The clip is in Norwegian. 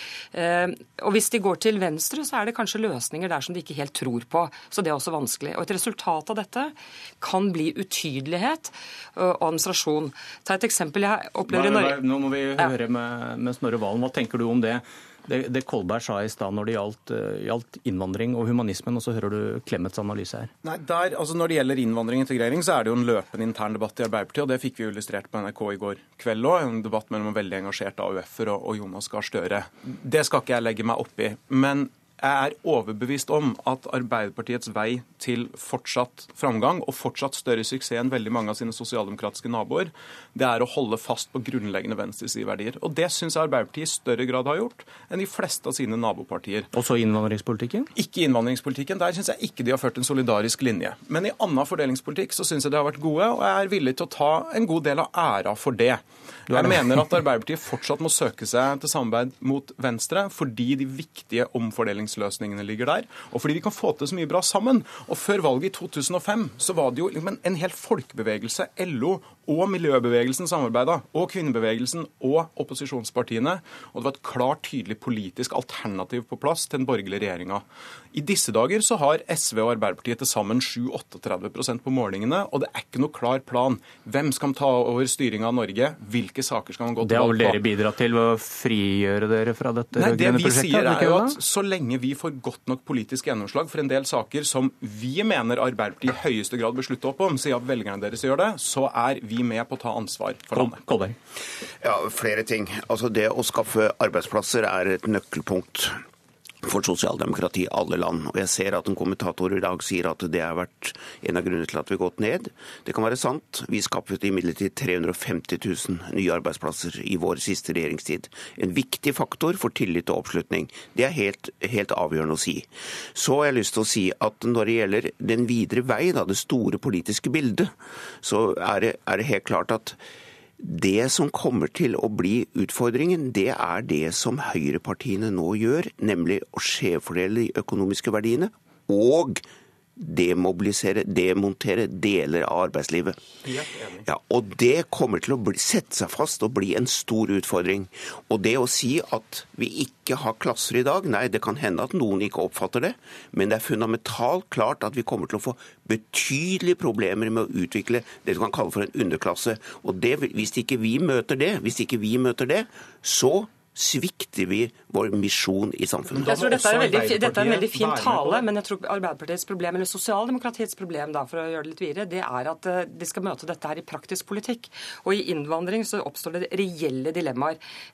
Øh, og hvis de går til venstre, så er det kanskje løsninger der som de ikke helt tror på. Så det er også vanskelig. Og et resultat av dette kan bli utydelighet og administrasjon. Ta et eksempel jeg opplever i Norge. Nå må vi høre med, med Snorre Valen. Hva tenker du om det? Det, det Kolberg sa i stad når det gjaldt, gjaldt, innvandring og humanismen, og så hører du Clemets analyse her. Nei, der, altså Når det gjelder innvandring og integrering, så er det jo en løpende intern debatt i Arbeiderpartiet. og Det fikk vi illustrert på NRK i går kveld òg. En debatt mellom en veldig engasjert AUF-er og, og Jonas Gahr Støre. Det skal ikke jeg legge meg opp i. Men jeg er overbevist om at Arbeiderpartiets vei til fortsatt framgang og fortsatt større suksess enn veldig mange av sine sosialdemokratiske naboer, det er å holde fast på grunnleggende venstresideverdier. Og det syns jeg Arbeiderpartiet i større grad har gjort enn de fleste av sine nabopartier. Også innvandringspolitikken? Ikke innvandringspolitikken. Der syns jeg ikke de har ført en solidarisk linje. Men i annen fordelingspolitikk så syns jeg de har vært gode, og jeg er villig til å ta en god del av æra for det. Jeg mener at Arbeiderpartiet fortsatt må søke seg til samarbeid mot Venstre fordi de viktige omfordelingsløsningene ligger der, og fordi vi kan få til så mye bra sammen. Og Før valget i 2005 så var det jo liksom en hel folkebevegelse, LO og miljøbevegelsen samarbeida, og kvinnebevegelsen og opposisjonspartiene. Og det var et klart, tydelig politisk alternativ på plass til den borgerlige regjeringa. I disse dager så har SV og Arbeiderpartiet til sammen 7-38 på målingene, og det er ikke noe klar plan. Hvem skal ta over styringa av Norge? Hvilke saker skal man gå til valg på? Det har vel dere bidratt til ved å frigjøre dere fra dette Nei, det vi prosjektet? sier er jo at Så lenge vi får godt nok politisk gjennomslag for en del saker som vi mener Arbeiderpartiet i høyeste grad bør slutte opp om, siden at velgerne deres gjør det, så er vi med på å ta ansvar for landet. Kolberg. Ja, flere ting. Altså Det å skaffe arbeidsplasser er et nøkkelpunkt for sosialdemokrati i alle land. Og Jeg ser at en kommentator i dag sier at det har vært en av grunnene til at vi har gått ned. Det kan være sant. Vi skaffet imidlertid 350 000 nye arbeidsplasser i vår siste regjeringstid. En viktig faktor for tillit og oppslutning. Det er helt, helt avgjørende å si. Så har jeg lyst til å si at når det gjelder den videre vei, da, det store politiske bildet, så er det, er det helt klart at det som kommer til å bli utfordringen, det er det som høyrepartiene nå gjør, nemlig å skjevfordele de økonomiske verdiene og demobilisere, demontere deler av arbeidslivet. Ja, og Det kommer til å bli, sette seg fast og bli en stor utfordring. Og det å si at vi ikke har klasser i dag, nei, det kan hende at noen ikke oppfatter det, men det er fundamentalt klart at vi kommer til å få betydelige problemer med å utvikle det du kan kalle for en underklasse. Og det, Hvis ikke vi møter det, hvis ikke vi møter det, så svikter vi vår misjon i samfunnet. Jeg tror dette er, veldig, dette er en veldig fin tale, men jeg tror Arbeiderpartiets problem, eller sosialdemokratiets problem, da, for å gjøre det litt videre, det er at eh, de skal møte dette her i praktisk politikk. Og i innvandring så oppstår det reelle dilemmaer.